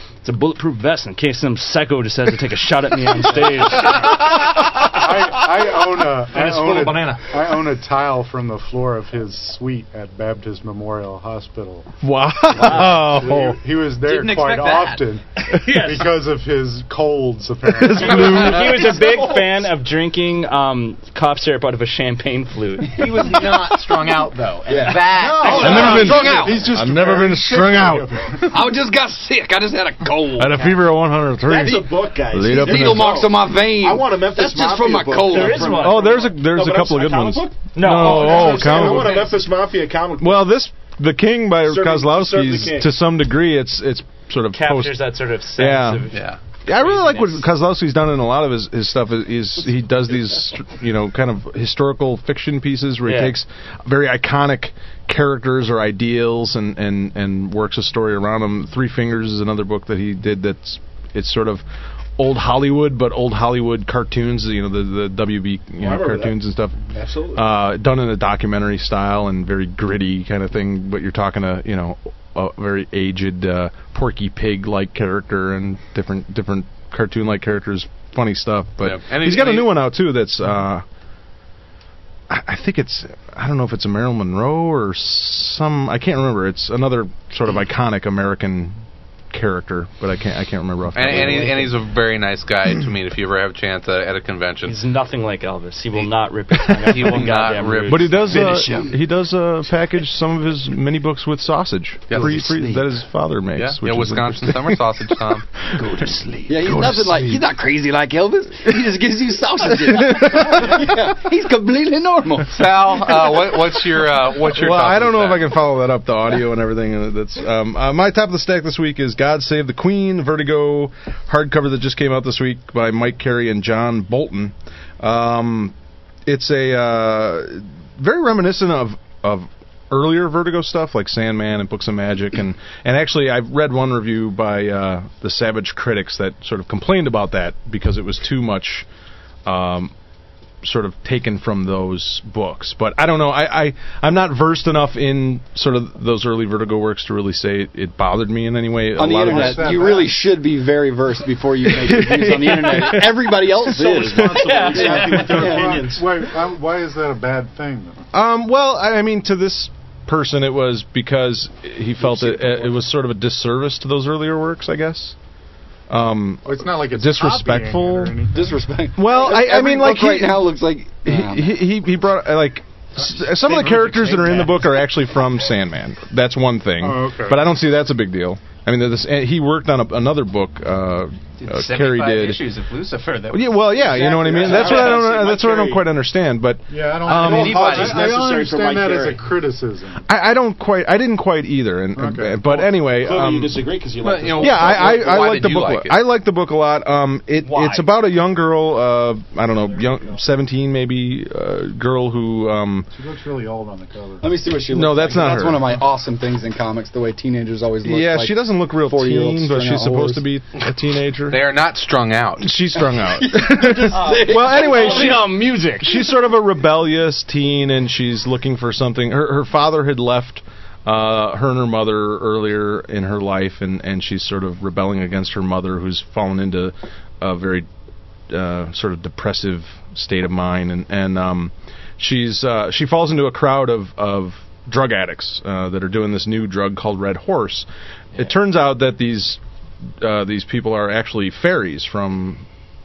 it's a bulletproof vest in case some psycho decides to take a shot at me on stage. I, I own a. And Uh, I it's own full of a- banana. I own a tile from the floor of his suite at Baptist Memorial Hospital. Wow. He, he was there Didn't quite expect that. often because of his colds, apparently. he was a big fan of drinking um, cough syrup out of a champagne flute. He was not strung out though, and that I've never been strung out. I've never been strung out. I just got sick. I just had a cold. At a fever of 103. That's a book, guys. Lead up in Needle a- marks on my vein. I want a Memphis That's just Mafia from my book. cold. There is From- one. Oh, there's a No, there's a but couple I'm- of good a comic ones. book? No, oh, that's what I'm saying. I comic want a book. Memphis Mafia comic book. Well, this the king by Serve- serve the king. Kozlowski's to some degree. It's it's sort of Captures post. that sort of sense Yeah. of yeah. I really like what Kozlowski's done in a lot of his, his stuff. Is, is he does these you know kind of historical fiction pieces where Yeah. he takes very iconic characters or ideals and and and works a story around them. Three Fingers is another book that he did. That's it's sort of old Hollywood, but old Hollywood cartoons. You know the the WB you I know, remember that. cartoons and stuff. Absolutely. Uh, done in a documentary style and very gritty kind of thing. But you're talking to you know a very aged uh, Porky Pig like character and different different cartoon like characters. Funny stuff. But Yep. And he's he- got a and new he- one out too. That's uh, I, I think it's I don't know if it's a Marilyn Monroe or some I can't remember. It's another sort Mm. of iconic American character, but I can't I can't remember. off the top And, of my and, head. he, and he's a very nice guy to meet if you ever have a chance uh, at a convention. He's nothing like Elvis. He will not rip. his tongue out He with will a not goddamn rip. root. But he does. Uh, Finish him. he does uh, package some of his mini books with sausage. Yes. Free- Go to free- sleep. that his father makes. yeah, which yeah is Wisconsin interesting. summer sausage, Tom. Go to sleep. Yeah, he's Go to nothing like. sleep. He's not crazy like Elvis. He just gives you sausages. yeah, he's completely normal. Sal, uh, what, what's your uh, what's your? well, top I don't of know if the I can follow that up, the audio and everything. uh, That's um, uh, my top of the stack this week is "God Save the Queen," Vertigo hardcover that just came out this week by Mike Carey and John Bolton. Um, it's a uh, very reminiscent of of earlier Vertigo stuff like Sandman and Books of Magic, and and actually I've read one review by uh, the Savage critics that sort of complained about that because it was too much. Um, sort of taken from those books. But I don't know. I, I I'm not versed enough in sort of those early Vertigo works to really say it, it bothered me in any way. On the internet, you really should be very versed before you make reviews on the internet. Everybody else is. Yeah. Exactly with their opinions. Why, um, why is that a bad thing? Though? Um, well, I, I mean, to this person, it was because he felt it, it was sort of a disservice to those earlier works, I guess. Um, Well, it's not like it's disrespectful. copying it or anything. Disrespect. Well, I, I Every mean, like book right he, now looks like he, he- he he brought uh, like s- some of the Big characters that Richard are in the Sandman. book are actually from Sandman. That's one thing. Oh, okay. But I don't see that's a big deal. I mean, this, and he worked on a, another book. Uh, uh, Carrie did. issues of Lucifer. That Yeah, well, yeah, you know what I mean. That's what I don't. That's what I don't quite understand. But Yeah, I don't. Um, I don't, Anybody. I, I don't Necessary for Mike understand that as Carey. a criticism. I, I don't quite. I didn't quite either. And Okay. but anyway, Clearly you um, disagree because you Well, like. you know, this. yeah, I I, Well, I why like did the you book. a like lot. it? I like the book a lot. Um, it it's about a young girl. Uh, I don't know, young seventeen maybe uh, girl who um, She looks really old on the cover. Let me see what she looks No, that's like. not That's her. one of my awesome things in comics, the way teenagers always look. yeah, like she doesn't look real 40-year-old teen, but strung she's out supposed whores. to be a teenager. They are not strung out. She's strung out. Uh, well, anyway, she, music. she's sort of a rebellious teen, and she's looking for something. Her her father had left uh, her and her mother earlier in her life, and and she's sort of rebelling against her mother, who's fallen into a very uh, sort of depressive state of mind, and and um, she's uh, she falls into a crowd of of drug addicts uh, that are doing this new drug called Red Horse. It turns out that these uh, these people are actually fairies from